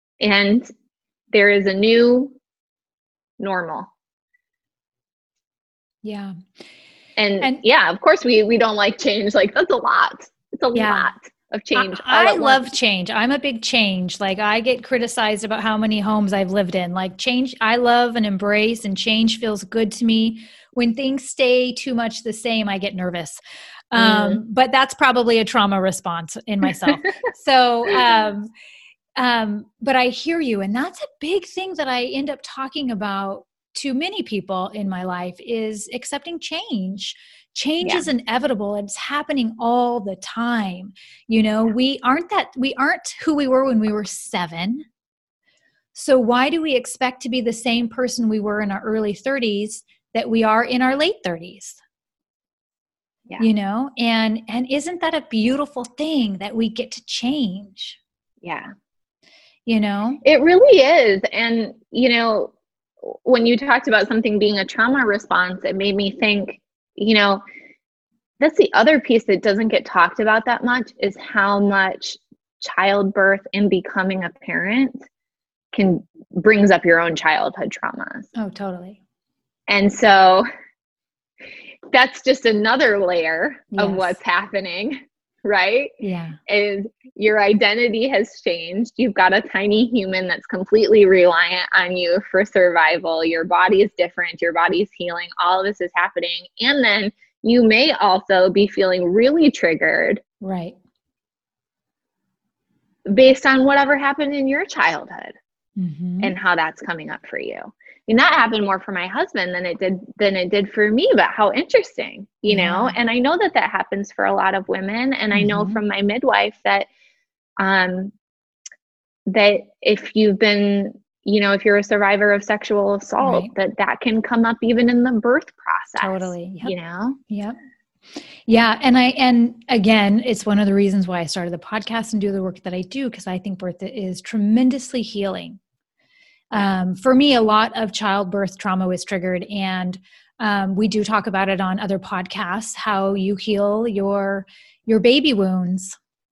and there is a new normal. Yeah. And, and yeah of course we we don't like change. Like that's a lot. It's a yeah. lot of change i, I love change. I'm a big change. Like i get criticized about how many homes i've lived in. Like change i love and embrace and change feels good to me. When things stay too much the same i get nervous. Um, mm. but that's probably a trauma response in myself. So um, um, but i hear you and that's a big thing that i end up talking about to many people in my life is accepting change. Change yeah. is inevitable. It's happening all the time. You know we aren't that we aren't who we were when we were 7 so why do we expect to be the same person we were in our early 30s that we are in our late 30s yeah. you know and and isn't that a beautiful thing that we get to change? Yeah you know it really is and you know when you talked about something being a trauma response, it made me think, you know, that's the other piece that doesn't get talked about that much is how much childbirth and becoming a parent can brings up your own childhood traumas. Oh, totally. And so that's just another layer yes. of what's happening right? Yeah. Is your identity has changed. You've got a tiny human that's completely reliant on you for survival. Your body is different, your body's healing, all of this is happening. And then you may also be feeling really triggered. Right. Based on whatever happened in your childhood mm-hmm. and how that's coming up for you and that happened more for my husband than it did than it did for me but how interesting you yeah. know and i know that that happens for a lot of women and i know mm-hmm. from my midwife that um that if you've been you know if you're a survivor of sexual assault right. that that can come up even in the birth process totally yep. you know yep yeah and i and again it's one of the reasons why i started the podcast and do the work that i do because i think birth is tremendously healing um, for me, a lot of childbirth trauma was triggered, and um, we do talk about it on other podcasts how you heal your your baby wounds.